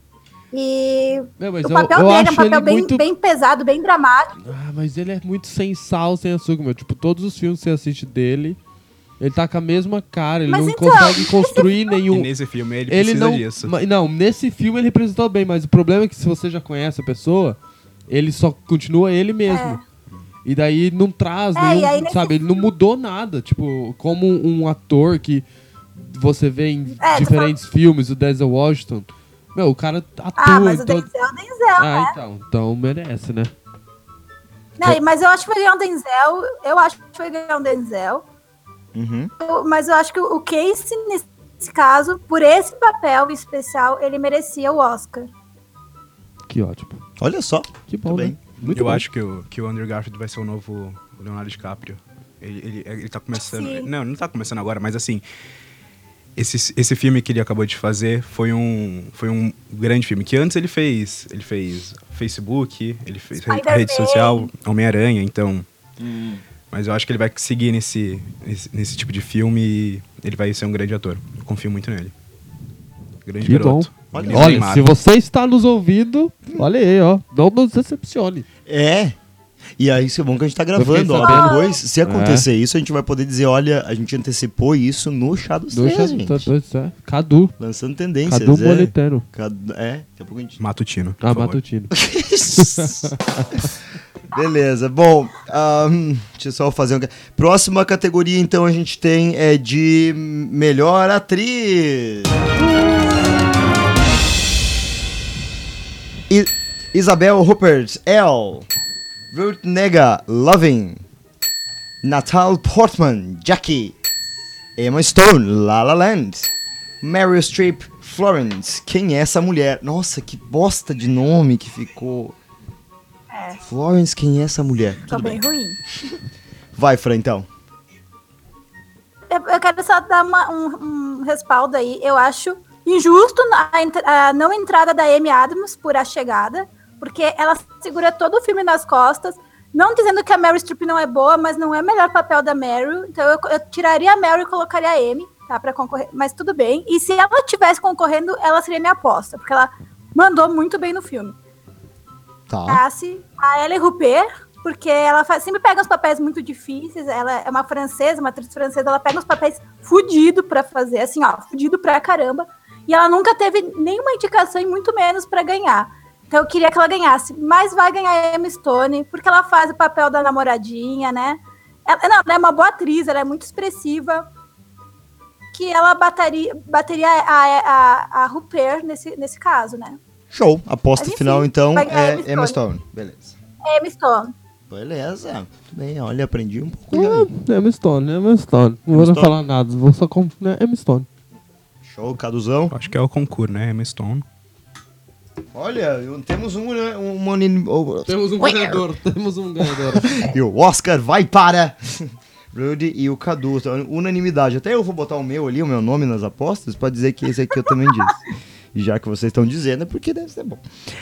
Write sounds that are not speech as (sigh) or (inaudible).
E Não, mas o eu, papel eu dele é um papel bem, muito... bem pesado, bem dramático. Ah, mas ele é muito sem sal, sem açúcar, meu. Tipo, todos os filmes que você assiste dele, ele tá com a mesma cara, ele Mas não então, consegue (laughs) construir E nenhum... nesse filme ele, Ele precisa não, disso. não, nesse filme ele representou bem, mas o problema é que se você já conhece a pessoa, ele só continua ele mesmo. E daí não traz É, nenhum, e sabe, ele não mudou nada, tipo, como um ator que você vê em É, diferentes filmes, o Denzel Washington, meu, o cara atua Ah, mas o todo- Denzel é o Denzel, né? Ah, então, então merece, né? Não, mas eu acho que vai ganhar um Denzel. Eu acho que vai ganhar um Denzel. Uhum. Eu- mas eu acho que o Casey, nesse caso, por esse papel especial, ele merecia o Oscar. Que ótimo. Olha só. Que bom, Muito bem. né? Muito eu bom. acho que o, que o Andrew Garfield vai ser o novo Leonardo DiCaprio. Ele, ele, ele tá começando. Sim. Não, não tá começando agora, mas assim. Esse, esse filme que ele acabou de fazer foi um, foi um grande filme. Que antes ele fez. Ele fez Facebook, ele fez Spider-Man. rede social, Homem-Aranha, então. Mas eu acho que ele vai seguir nesse, nesse, nesse tipo de filme e ele vai ser um grande ator. Eu confio muito nele. Grande Que bom. garoto. Olha, Menino Olha, animado. se você está nos ouvindo, olha aí, ó. Não nos decepcione. É. E aí, isso é bom que a gente tá gravando, ó. Depois, se acontecer isso, a gente vai poder dizer, olha, a gente antecipou isso no chá dos Do três, Cadu, gente. tá doido, é. Cadu. Lançando tendências, Cadu é. Cadu- É, daqui a pouco a gente... Matutino. Ah. Matutino. (laughs) Beleza, bom, ahn, deixa eu só fazer um... Próxima categoria, então, a gente tem é de melhor atriz. Isabel Huppert, Elle. Ruth Nega, Loving. Natal Portman, Jackie. Emma Stone, La La Land. Meryl Streep, Florence. Quem é essa mulher? Nossa, que bosta de nome que ficou. Florence, quem é essa mulher? Tô Tudo bem bem. ruim. (laughs) Vai, Fran, então. Eu, eu quero só dar uma- um, um respaldo aí. Eu acho injusto a, a não entrada da Amy Adams por A Chegada, porque ela segura todo o filme nas costas. Não dizendo que a Meryl Streep não é boa, mas não é o melhor papel da Meryl. Então eu, eu tiraria a Meryl e colocaria a Amy, tá? Pra concorrer. Mas tudo bem. E se ela tivesse concorrendo, ela seria minha aposta, porque ela mandou muito bem no filme. Tá. Cassie, a Ellie Rupert, porque ela faz- sempre pega uns papéis muito difíceis. Ela é uma francesa, uma atriz francesa, ela pega uns papéis fudido pra fazer, assim, ó, fudido pra caramba. E ela nunca teve nenhuma indicação e muito menos pra ganhar. Então eu queria que ela ganhasse, mas vai ganhar a Emma Stone, porque ela faz o papel da namoradinha, né? Ela, não, ela é uma boa atriz, ela é muito expressiva. Que ela bateria, bateria a, a, a Rupert nesse, nesse caso, né? Show. Aposta Mas enfim, final, então, é Emma Emma Stone. Stone. Beleza. Emma Stone. Beleza. Muito bem, olha, aprendi um pouco. aí. É Emma Stone, é Emma Stone. Não vou Stone. falar nada, vou só... Com... É Emma Stone. Show, Caduzão. Acho que é o concurso, né? Emma Stone. Olha, temos um, né, um, unim- o- Temos um ganhador, (laughs) temos um ganhador. E o Oscar vai para Rudy e o Cadu. Unanimidade. Até eu vou botar o meu ali, o meu nome nas apostas, pra dizer que esse aqui eu também disse. E já que vocês estão dizendo, é porque deve ser bom.